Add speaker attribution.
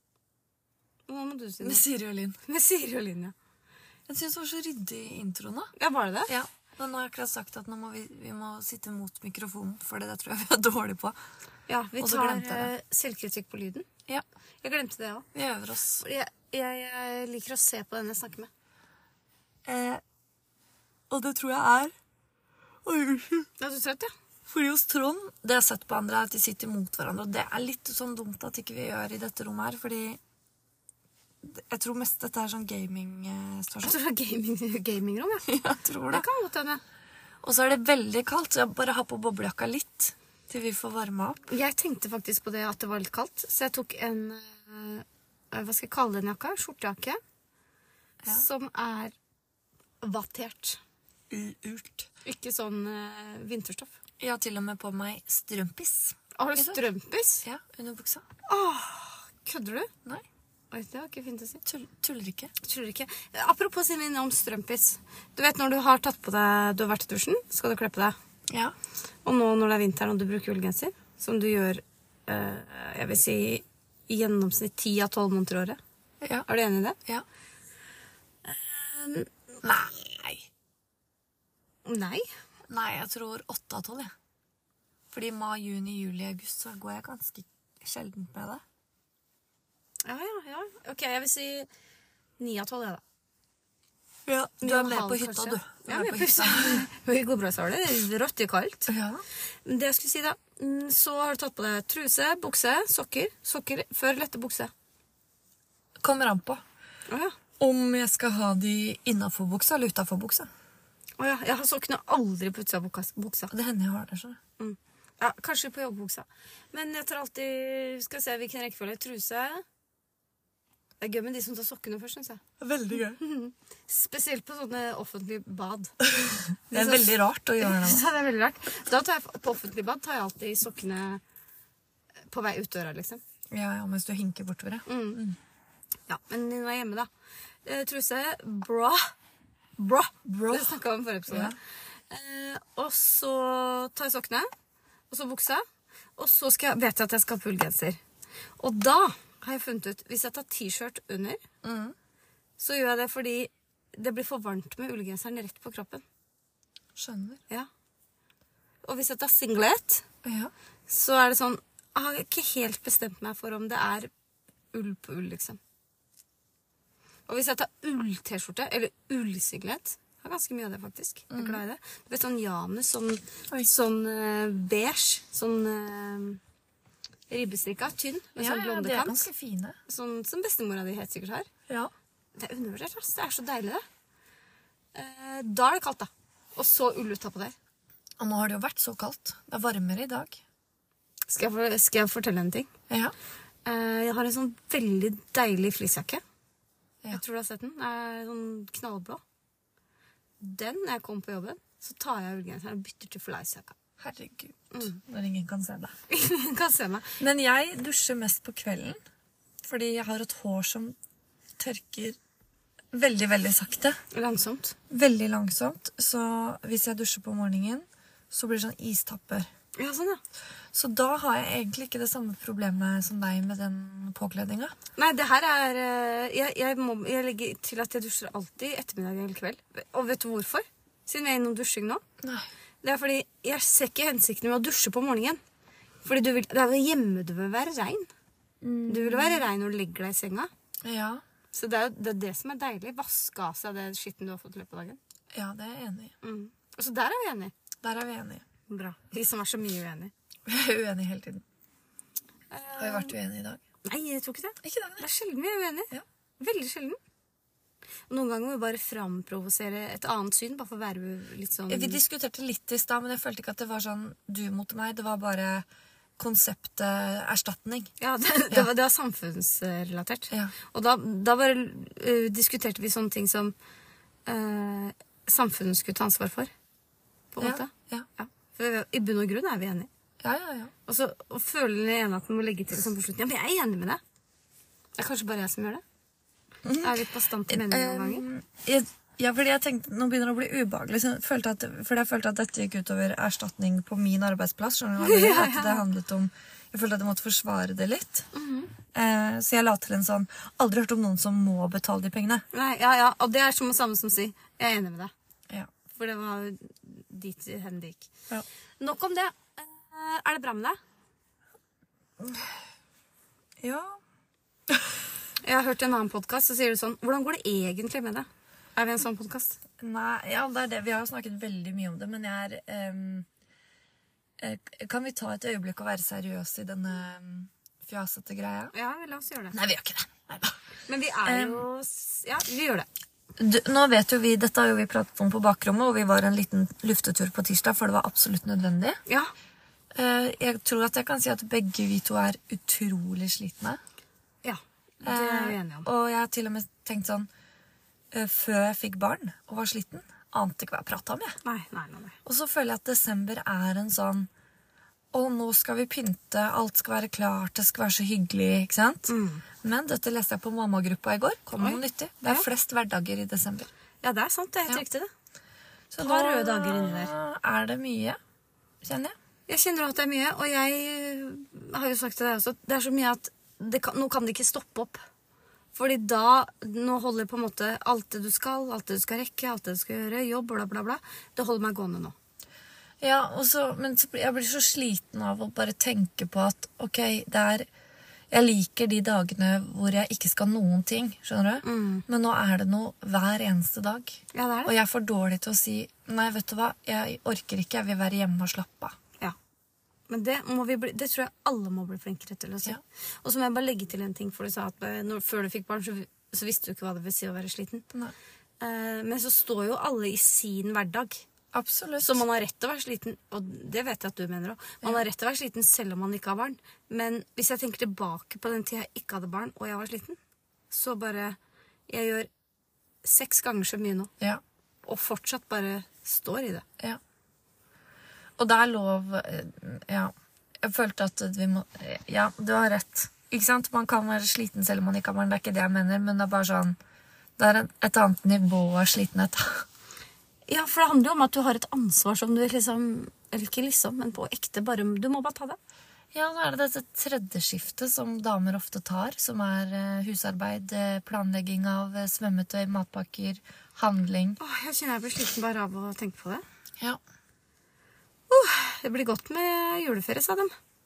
Speaker 1: Hva må du si nå?
Speaker 2: Med Siri og Linn.
Speaker 1: Med Siri og Linja.
Speaker 2: Jeg syns det var så ryddig i introen, da.
Speaker 1: Ja, var det det?
Speaker 2: Ja. Men nå har jeg akkurat sagt at nå må vi, vi må sitte mot mikrofonen, for det der tror jeg vi er dårlige på.
Speaker 1: Ja, vi
Speaker 2: Og så
Speaker 1: tar
Speaker 2: glemte jeg
Speaker 1: eh, selvkritikk på lyden.
Speaker 2: Ja.
Speaker 1: Jeg glemte det òg.
Speaker 2: Vi øver oss.
Speaker 1: Jeg, jeg, jeg liker å se på den jeg snakker med.
Speaker 2: Eh, og det tror jeg er Oi, unnskyld.
Speaker 1: Er du trøtt, ja?
Speaker 2: Fordi hos Trond, det jeg har sett på andre, er at de sitter mot hverandre. Og det er litt sånn dumt at ikke vi gjør i dette rommet her, fordi jeg tror mest dette er sånn
Speaker 1: Jeg
Speaker 2: gaming-stasjon.
Speaker 1: tror det er gaming, gamingrom, ja.
Speaker 2: Jeg tror
Speaker 1: Det
Speaker 2: det.
Speaker 1: kan godt hende.
Speaker 2: Og så er det veldig kaldt, så jeg bare har på boblejakka litt til vi får varma opp.
Speaker 1: Jeg tenkte faktisk på det at det var litt kaldt, så jeg tok en eh, Hva skal jeg kalle den jakka? Skjortejakke.
Speaker 2: Ja.
Speaker 1: Som er vattert.
Speaker 2: Urt.
Speaker 1: Ikke sånn eh, vinterstoff.
Speaker 2: Jeg har til og med på meg strømpis.
Speaker 1: Har du
Speaker 2: Ikke sant?
Speaker 1: strømpis?
Speaker 2: Ja, under buksa.
Speaker 1: Kødder du?
Speaker 2: Nei,
Speaker 1: Oi, det var ikke fint å si.
Speaker 2: tull, tuller ikke.
Speaker 1: Jeg Tror ikke. Apropos siden vi er inne om strømpis. Du vet når du har tatt på deg Du har vært i dusjen, skal du kle på deg.
Speaker 2: Ja.
Speaker 1: Og nå når det er vinteren og du bruker ullgenser, som du gjør eh, jeg vil si i gjennomsnitt ti av tolv måneder i året.
Speaker 2: Ja.
Speaker 1: Er du enig i det?
Speaker 2: ja. Um, Nei.
Speaker 1: Nei.
Speaker 2: Nei, jeg tror 8 av 12, jeg. Fordi mai, juni, juli, august, så går jeg ganske sjeldent med det.
Speaker 1: Ja, ja, ja. Ok, jeg vil si ni av tolv, jeg, da.
Speaker 2: Ja, du
Speaker 1: Ni og
Speaker 2: er
Speaker 1: en
Speaker 2: med
Speaker 1: halv,
Speaker 2: på hytta,
Speaker 1: kanskje.
Speaker 2: du. Du
Speaker 1: Ja, jeg
Speaker 2: er med
Speaker 1: er
Speaker 2: på
Speaker 1: på
Speaker 2: hytta.
Speaker 1: hytta. Det går bra, så har det. Rått og kaldt.
Speaker 2: Ja.
Speaker 1: Men Det jeg skulle si, da. mm, Så har du tatt på deg truse, bukse, sokker. Sokker før lette bukse.
Speaker 2: Kommer an på
Speaker 1: Å ja.
Speaker 2: om jeg skal ha de innafor buksa eller utafor buksa.
Speaker 1: Å ja. Jeg har sokkene aldri på utsida av bukas- buksa.
Speaker 2: Det hender jeg har det. skjønner du.
Speaker 1: Mm. Ja, kanskje på joggebuksa. Men jeg tar alltid Skal vi se hvilken rekkefølge. Truse. Det er gøy med de som tar sokkene først, syns jeg.
Speaker 2: Veldig gøy.
Speaker 1: Spesielt på sånne offentlige bad.
Speaker 2: Det er veldig rart å gjøre det.
Speaker 1: Ja, det er veldig rart. Da tar jeg på offentlig bad tar jeg alltid sokkene eh, på vei ut døra, liksom.
Speaker 2: Ja, ja, mens du hinker bortover, ja.
Speaker 1: Ja, Men når jeg er hjemme, da. Eh, Truse, bra. Bra.
Speaker 2: Bra.
Speaker 1: Det snakka vi om i forrige episode.
Speaker 2: Ja.
Speaker 1: Eh, og så tar jeg sokkene, og så buksa. Og så skal jeg, vet jeg at jeg skal ha ullgenser. Og da har jeg funnet ut Hvis jeg tar T-skjørt under,
Speaker 2: Mm.
Speaker 1: så gjør jeg det fordi det blir for varmt med ullgenseren rett på kroppen.
Speaker 2: Skjønner.
Speaker 1: Ja. Og hvis jeg tar singlet,
Speaker 2: Ja.
Speaker 1: så er det sånn Jeg har ikke helt bestemt meg for om det er ull på ull, liksom. Og hvis jeg tar ull-T-skjorte, eller ullsinglet Jeg har ganske mye av det, faktisk. Jeg er glad i det. Du vet sånn janus, sånn,
Speaker 2: Oi.
Speaker 1: sånn eh, beige, sånn uh, ribbestrikka, tynn, med
Speaker 2: Ja,
Speaker 1: sånn
Speaker 2: ja, de er
Speaker 1: blondekant.
Speaker 2: ganske fine.
Speaker 1: Sånn som bestemora di helt sikkert har.
Speaker 2: Ja.
Speaker 1: Det er undervurdert, ass. Det er så deilig, det. Eh, da er det kaldt, da. Og så ull utapå der.
Speaker 2: Og nå har det jo vært så kaldt. Det er varmere i dag.
Speaker 1: Skal jeg, for- skal jeg fortelle en ting?
Speaker 2: Ja.
Speaker 1: Eh, Jeg har en sånn veldig deilig fleecejakke.
Speaker 2: Ja.
Speaker 1: Jeg tror du har sett den. Den er sånn knallblå. Den, når jeg kommer på jobben, så tar jeg ullgenseren og bytter til fleecejakka.
Speaker 2: Herregud. Når ingen kan se deg.
Speaker 1: Ingen kan se meg.
Speaker 2: Mm. Men jeg dusjer mest på kvelden, fordi jeg har et hår som tørker veldig, veldig sakte.
Speaker 1: Langsomt.
Speaker 2: Veldig langsomt. Så hvis jeg dusjer på morgenen, så blir det sånn istapper.
Speaker 1: Ja, sånn, ja.
Speaker 2: Så da har jeg egentlig ikke det samme problemet som deg med den påkledninga.
Speaker 1: Nei, det her er eh, Jeg, jeg, må, jeg legger til at jeg dusjer alltid ettermiddag eller kveld. Og vet du hvorfor? Siden vi er innom dusjing nå.
Speaker 2: Nei.
Speaker 1: Det er fordi jeg ser ikke hensikten med å dusje på morgenen. Fordi du vil, det er jo hjemme du vil være rein. Du vil være rein når du legger deg i senga.
Speaker 2: Ja.
Speaker 1: Så det er jo det, er det som er deilig. Vaske av seg det skitten du har fått i løpet av dagen.
Speaker 2: ja, det er jeg enig i.
Speaker 1: Så der er vi enige.
Speaker 2: Der er vi enige.
Speaker 1: Mm. Bra. De som er så mye uenige.
Speaker 2: Vi er uenige hele tiden. Har vi vært uenige i dag?
Speaker 1: Nei, jeg tror Um, ikke det.
Speaker 2: Ikke det,
Speaker 1: Det er sjelden vi er uenige.
Speaker 2: Ja.
Speaker 1: Veldig sjelden. Noen ganger må vi bare framprovosere et annet syn, bare for å være litt sånn
Speaker 2: Ja, Vi diskuterte litt i stad, men jeg følte ikke at det var sånn du mot meg. Det var bare konseptet erstatning.
Speaker 1: Ja, det, det, var, det var samfunnsrelatert.
Speaker 2: Ja.
Speaker 1: Og da, da bare eh, diskuterte vi sånne ting som eh, samfunnet skulle ta ansvar for, på en måte.
Speaker 2: Ja,
Speaker 1: Ja. For vi- i bunn og grunn er vi enige.
Speaker 2: ja, ja. ja.
Speaker 1: Og så og føler den ene at den må legge til sånn på slutten. Ja, men jeg er enig med deg. Det er kanskje bare jeg som gjør det. Jeg er litt bastant i meningen noen ganger.
Speaker 2: Um, jeg, Ja, fordi jeg tenkte, Nå begynner det å bli ubehagelig, så jeg følte at, fordi jeg følte at dette gikk utover erstatning på min arbeidsplass. skjønner du hva jeg mener? At det handlet om, Jeg følte at jeg måtte forsvare det litt.
Speaker 1: Mhm.
Speaker 2: eh, så jeg la til en sånn Aldri hørt om noen som må betale de pengene.
Speaker 1: Nei, ja, ja, og det er som det samme som si. Jeg er enig med deg.
Speaker 2: Ja.
Speaker 1: For det var dit hen det gikk.
Speaker 2: Ja.
Speaker 1: Nok om det. Eh, Er det bra med deg?
Speaker 2: ja.
Speaker 1: Jeg har hørt i en annen podkast, så sier du sånn Hvordan går det egentlig med deg? Er vi en sånn podkast?
Speaker 2: Nei, ja, det er det. Vi har jo snakket veldig mye om det, men jeg er ehm, eh, Kan vi ta et øyeblikk og være seriøse i denne ehm, fjasete greia?
Speaker 1: Ja, vi la oss gjøre det.
Speaker 2: Nei, vi gjør ikke det. Neida.
Speaker 1: Men vi er jo s- Ja, vi gjør det.
Speaker 2: Du, nå vet jo vi, Dette har jo vi pratet om på bakrommet, og vi var en liten luftetur på tirsdag, for det var absolutt nødvendig.
Speaker 1: Ja.
Speaker 2: Eh, jeg tror at jeg kan si at begge vi to er utrolig slitne.
Speaker 1: ja. Det er vi enige om.
Speaker 2: Eh, og jeg har til og med tenkt sånn eh, Før jeg fikk barn og var sliten, ante ikke hva jeg prata om, jeg.
Speaker 1: Nei, nei, nei. nei.
Speaker 2: Og så føler jeg at desember er en sånn Å, nå skal vi pynte, alt skal være klart, det skal være så hyggelig. ikke sant?
Speaker 1: Mm.
Speaker 2: Men dette leste jeg på mammagruppa i går. Kom med noe nyttig. Det er flest hverdager i desember.
Speaker 1: Ja, det er sant. Det er helt riktig, det.
Speaker 2: Så
Speaker 1: Par røde dager inni der.
Speaker 2: er det mye, kjenner jeg.
Speaker 1: Jeg kjenner at det er mye, og jeg øh, har jo sagt til deg også at det er så mye at det kan, nå kan det ikke stoppe opp. Fordi da, nå holder på en måte alt det du skal, alt det du skal rekke, alt det du skal gjøre, jobb, bla, bla, bla. Det holder meg gående nå.
Speaker 2: Ja, og så, Men så, blir- jeg blir så sliten av å bare tenke på at ok, det er Jeg liker de dagene hvor jeg ikke skal noen ting, skjønner du?
Speaker 1: Mm.
Speaker 2: Men nå er det noe hver eneste dag.
Speaker 1: Ja, det er
Speaker 2: Og
Speaker 1: det.
Speaker 2: jeg er for dårlig til å si Nei, vet du hva, jeg orker ikke, jeg vil være hjemme og slappe av.
Speaker 1: Ja. Men det, må vi bli, det tror jeg alle må bli flinkere til å si.
Speaker 2: Ja.
Speaker 1: Og så må jeg bare legge til en ting, for du sa at øh, når, før du fikk barn, så, vi- så visste du ikke hva det vil si å være sliten.
Speaker 2: Nei.
Speaker 1: Eh, men så står jo alle i sin hverdag.
Speaker 2: Absolutt.
Speaker 1: Så man har rett til å være sliten, og det vet jeg at du mener òg. Man har rett til å være sliten selv om man ikke har barn. Men hvis jeg tenker tilbake på den tida jeg ikke hadde barn, og jeg var sliten, så bare Jeg gjør seks ganger så mye nå,
Speaker 2: ja,
Speaker 1: og fortsatt bare står i det.
Speaker 2: ja. Og det er lov eh, Ja. Jeg følte at vi må eh, Ja, du har rett. Ikke sant? Man kan være sliten selv om man ikke har barn. Det er ikke det jeg mener, men det er bare sånn Det er en- et annet nivå av slitenhet.
Speaker 1: Ja, for det handler jo om at du har et ansvar som du liksom Eller ikke liksom, men på ekte. Bare Du må bare ta det.
Speaker 2: Ja, nå er det dette tredje skiftet som damer ofte tar, som er eh, husarbeid, eh, planlegging av eh, svømmetøy, matpakker, handling.
Speaker 1: Åh, jeg kjenner jeg blir sliten bare av å tenke på det.
Speaker 2: Ja.
Speaker 1: Det blir godt med juleferie, sa de.